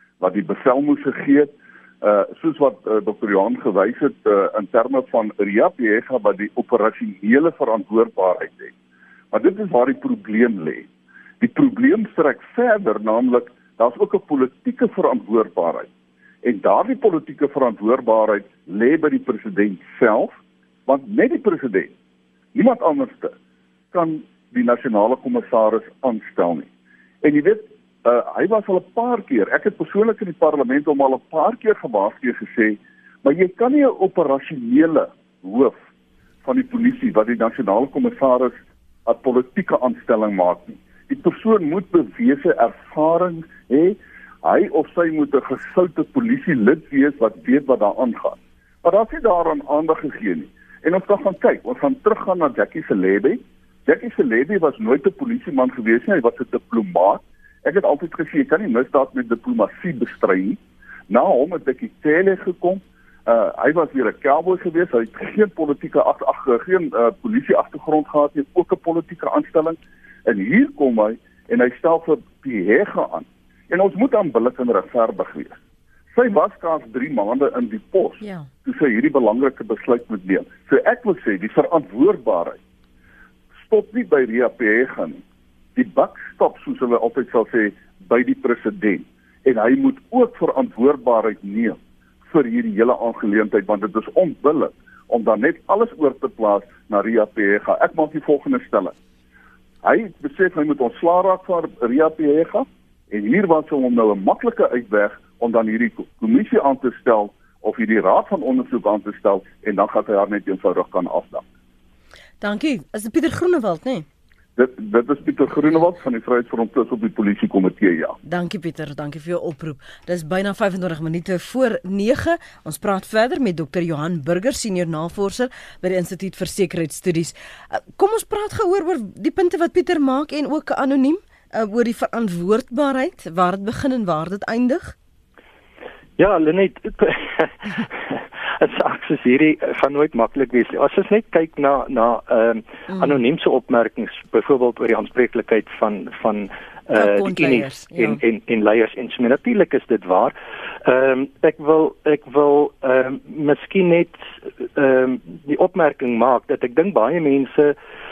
wat die bevel moes gegee het, uh soos wat uh, Dr. Johan gewys het uh, in terme van RIAPEGA wat die operasionele verantwoordbaarheid het. Maar dit is waar die probleem lê. Die probleem strek verder, naamlik daar's ook 'n politieke verantwoordbaarheid. En daardie politieke verantwoordbaarheid lê by die president self, want net die president, niemand anderste kan die nasionale kommissaris aanstel nie. En jy weet, uh, hy was al 'n paar keer, ek het persoonlik in die parlement hom al 'n paar keer gewaarsku gesê, maar jy kan nie 'n operasionele hoof van die polisie wat die nasionale kommissaris 'n politieke aanstelling maak nie. Die persoon moet bewese ervaring hê. Hy of sy moet 'n gesoute polisie lid wees wat weet wat daar aangaan. Maar daar sien daaraan aandag gegee nie. En ons gaan kyk, ons gaan teruggaan na Jackie Celebi. Jackie Celebi was nooit 'n polisieman gewees nie, hy was 'n diplomaat. Ek het altyd gesê jy kan nie misdaad met diplomatie bestry nie. Na hom het ek Italië gekom. Uh hy was weer 'n cowboy gewees. Hy het geen politieke ag ag geen uh, polisie agtergrond gehad nie, ook 'n politieke aanstelling. En hier kom hy en hy stel vir Piega aan. En ons moet aanbillik en regverdig wees. Sy was skaars 3 maande in die pos. Ja. Toe sy hierdie belangrike besluit moet neem. So ek wil sê die verantwoordbaarheid stop nie by Ria Piega nie. Die bak stop soos hulle altyd sal sê by die president en hy moet ook verantwoordbaarheid neem vir hierdie hele aangeleentheid want dit is onbillik om dan net alles oor te plaas na Ria Piega. Ek maak die volgende stelling. Hy besef hy moet ontslaa raak van Ria Piega en hier was hom nou 'n maklike uitweg om dan hierdie kommissie aan te stel of hierdie raad van ondersoek aan te stel en dan gaan hy haar net eenvoudig kan afdank. Dankie. Is dit Pieter Groenewald, né? Nee? Dit dit is Pieter Groenewald van die Vryheidsfront plus op die polisie komitee ja. Dankie Pieter, dankie vir jou oproep. Dis byna 25 minute voor 9. Ons praat verder met Dr. Johan Burger, senior navorser by die Instituut vir Sekuriteitsstudies. Uh, kom ons praat gehoor oor die punte wat Pieter maak en ook anoniem uh, oor die verantwoordbaarheid, waar dit begin en waar dit eindig. Ja, Lenet Dit saks hierdie gaan nooit maklik wees nie. As ons net kyk na na ehm uh, mm. anoniemse opmerkings, byvoorbeeld oor die aanspreeklikheid van van eh uh, die leiers ja. en en en leiers en so natuurlik is dit waar. Ehm um, ek wil ek wil ehm um, miskien net ehm um, die opmerking maak dat ek dink baie mense